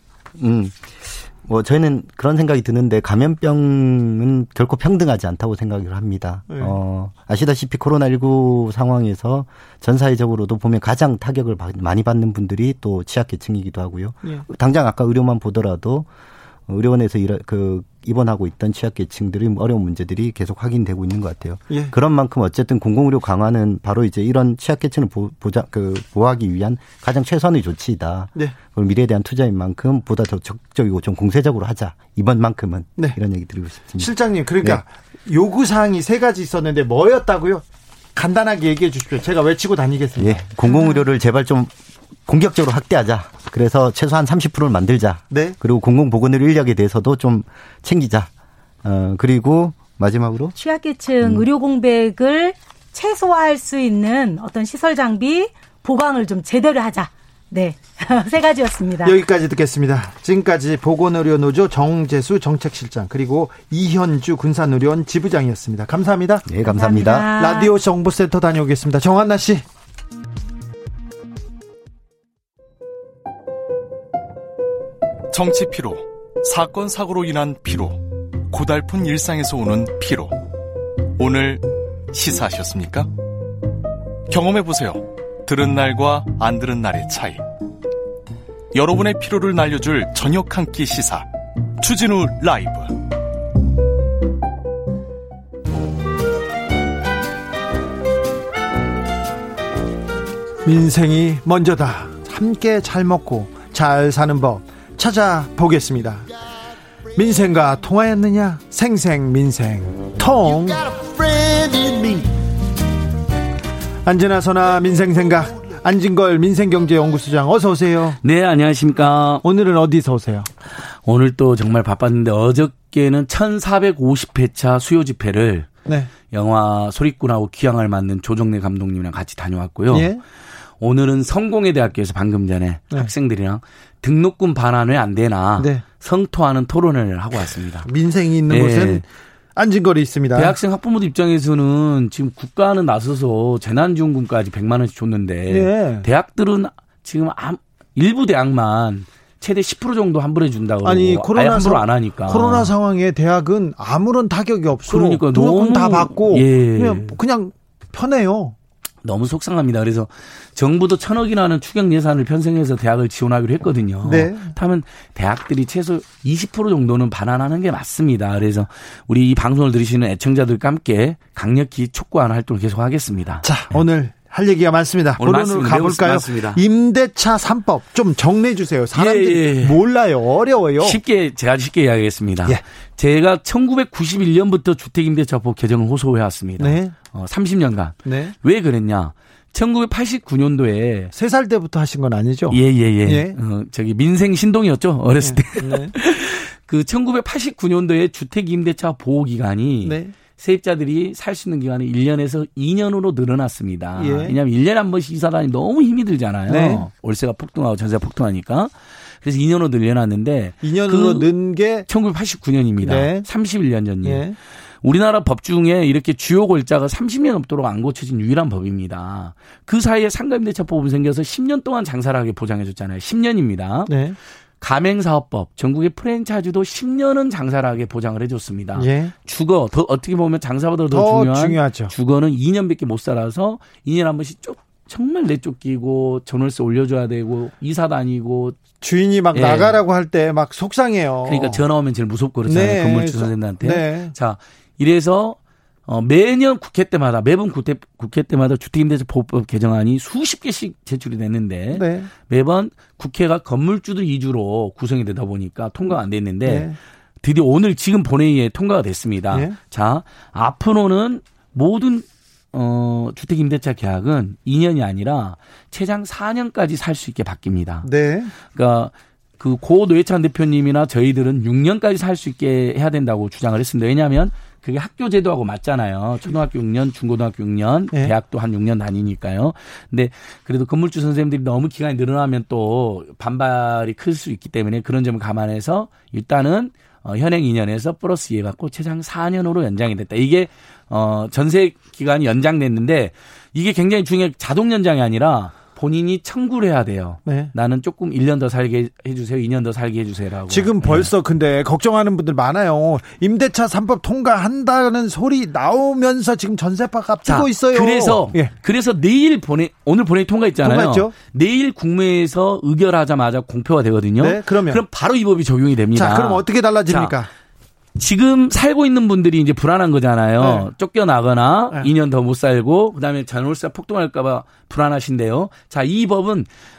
음. 뭐 저희는 그런 생각이 드는데 감염병은 결코 평등하지 않다고 생각을 합니다. 네. 어, 아시다시피 코로나19 상황에서 전 사회적으로도 보면 가장 타격을 많이 받는 분들이 또 취약계층이기도 하고요. 네. 당장 아까 의료만 보더라도 의료원에서 일, 그 입원하고 있던 취약계층들이 어려운 문제들이 계속 확인되고 있는 것 같아요. 예. 그런 만큼 어쨌든 공공의료 강화는 바로 이제 이런 취약계층을 보, 보자 그 보호하기 위한 가장 최선의 조치이다. 네. 그걸 미래에 대한 투자인 만큼 보다 더 적극적이고 좀 공세적으로 하자. 이번만큼은 네. 이런 얘기 드리고 싶습니다. 실장님 그러니까 네. 요구 사항이 세 가지 있었는데 뭐였다고요? 간단하게 얘기해 주십시오. 제가 외치고 다니겠습니다. 예. 공공의료를 제발 좀 공격적으로 확대하자. 그래서 최소한 30%를 만들자. 네. 그리고 공공보건의료 인력에 대해서도 좀 챙기자. 어, 그리고 마지막으로 취약계층 음. 의료 공백을 최소화할 수 있는 어떤 시설 장비 보강을 좀 제대로 하자. 네. 세 가지였습니다. 여기까지 듣겠습니다. 지금까지 보건의료노조 정재수 정책실장 그리고 이현주 군산의료원 지부장이었습니다. 감사합니다. 네, 감사합니다. 감사합니다. 라디오 정보센터 다녀오겠습니다. 정한나 씨. 정치 피로, 사건 사고로 인한 피로, 고달픈 일상에서 오는 피로. 오늘 시사하셨습니까? 경험해 보세요. 들은 날과 안 들은 날의 차이. 여러분의 피로를 날려줄 저녁 한 끼 시사. 추진우 라이브. 민생이 먼저다. 함께 잘 먹고 잘 사는 법. 찾아보겠습니다. 민생과 통하였느냐? 생생 민생 통. 안전하서나 민생 생각 안진걸 민생경제연구소장 어서 오세요. 네, 안녕하십니까. 오늘은 어디서 오세요? 오늘 또 정말 바빴는데 어저께는 1450회차 수요 집회를 네. 영화 소리꾼하고 귀향을 맞는 조정래 감독님이랑 같이 다녀왔고요. 예? 오늘은 성공회대학교에서 방금 전에 네. 학생들이랑 등록금 반환 왜 안 되나 네. 성토하는 토론을 하고 왔습니다. 민생이 있는 네. 곳은 안진거리 있습니다. 대학생 학부모들 입장에서는 지금 국가는 나서서 재난지원금까지 100만 원씩 줬는데 네. 대학들은 지금 일부 대학만 최대 10% 정도 환불해 준다고 아니 코로나 환불 안 하니까 코로나 상황에 대학은 아무런 타격이 없어. 그러니까 너무 다 받고 예. 그냥 편해요. 너무 속상합니다. 그래서 정부도 천억이나 하는 추경 예산을 편성해서 대학을 지원하기로 했거든요. 네. 그렇다면 대학들이 최소 20% 정도는 반환하는 게 맞습니다. 그래서 우리 이 방송을 들으시는 애청자들과 함께 강력히 촉구하는 활동을 계속하겠습니다. 자, 네. 오늘 할 얘기가 많습니다. 본론으로 가볼까요? 맞습니다. 임대차 3법 좀 정리해 주세요. 사람들이 예, 예. 몰라요. 어려워요. 쉽게 제가 쉽게 이야기하겠습니다. 예. 제가 1991년부터 주택임대차법 개정을 호소해 왔습니다. 네. 어, 30년간. 네. 왜 그랬냐? 1989년도에 세 살 때부터 하신 건 아니죠? 예, 예, 예. 예. 어, 저기 민생 신동이었죠. 어렸을 때. 네. 그 1989년도에 주택 임대차 보호 기간이 네. 세입자들이 살 수 있는 기간이 1년에서 2년으로 늘어났습니다. 예. 왜냐하면 1년에 한 번씩 이사 다니 너무 힘이 들잖아요. 네. 월세가 폭등하고 전세가 폭등하니까. 그래서 2년으로 늘려놨는데 2년으로 는게 1989년입니다. 네. 31년 전이에요. 예. 우리나라 법 중에 이렇게 주요 골자가 30년 넘도록 안 고쳐진 유일한 법입니다. 그 사이에 상가임대차법이 생겨서 10년 동안 장사를 하게 보장해줬잖아요. 10년입니다. 네. 가맹사업법, 전국의 프랜차이즈도 10년은 장사를 하게 보장을 해줬습니다. 예. 주거, 더 어떻게 보면 장사보다 더, 더 중요한 중요하죠. 주거는 2년밖에 못 살아서 2년 한 번씩 쭉 정말 내쫓기고 전월세 올려줘야 되고 이사 다니고 주인이 막 예. 나가라고 할 때 막 속상해요. 그러니까 전화 오면 제일 무섭고 그렇잖아요. 네. 건물주 선생님한테. 네. 자 이래서 어, 매년 국회 때마다 매번 국회, 국회 때마다 주택임대차보호법 개정안이 수십 개씩 제출이 됐는데 네. 매번 국회가 건물주들 위주로 구성이 되다 보니까 통과가 안 됐는데 네. 드디어 오늘 지금 본회의에 통과가 됐습니다. 네. 자 앞으로는 모든 어, 주택임대차 계약은 2년이 아니라 최장 4년까지 살 수 있게 바뀝니다. 네. 그러니까 그고 노회찬 대표님이나 저희들은 6년까지 살 수 있게 해야 된다고 주장을 했습니다. 왜냐하면 그게 학교 제도하고 맞잖아요. 초등학교 6년, 중고등학교 6년, 네. 대학도 한 6년 다니니까요. 근데 그래도 건물주 선생님들이 너무 기간이 늘어나면 또 반발이 클 수 있기 때문에 그런 점을 감안해서 일단은 어, 현행 2년에서 플러스 2해 갖고 최장 4년으로 연장이 됐다. 이게 어 전세 기간이 연장됐는데 이게 굉장히 중요한 자동 연장이 아니라 본인이 청구를 해야 돼요. 네. 나는 조금 1년 더 살게 해주세요. 2년 더 살게 해주세요라고. 지금 네. 벌써 네. 근데 걱정하는 분들 많아요. 임대차 3법 통과한다는 소리 나오면서 지금 전세파가 뛰고 있어요. 그래서 예. 그래서 내일 보내 오늘 보내 통과했잖아요. 통과했죠? 내일 국무회에서 의결하자마자 공표가 되거든요. 네, 그러면 그럼 바로 이 법이 적용이 됩니다. 자, 그럼 어떻게 달라집니까? 자, 지금 살고 있는 분들이 이제 불안한 거잖아요. 네. 쫓겨나거나 네. 2년 더 못 살고 그다음에 전월세 폭등할까 봐 불안하신데요. 자, 이 법은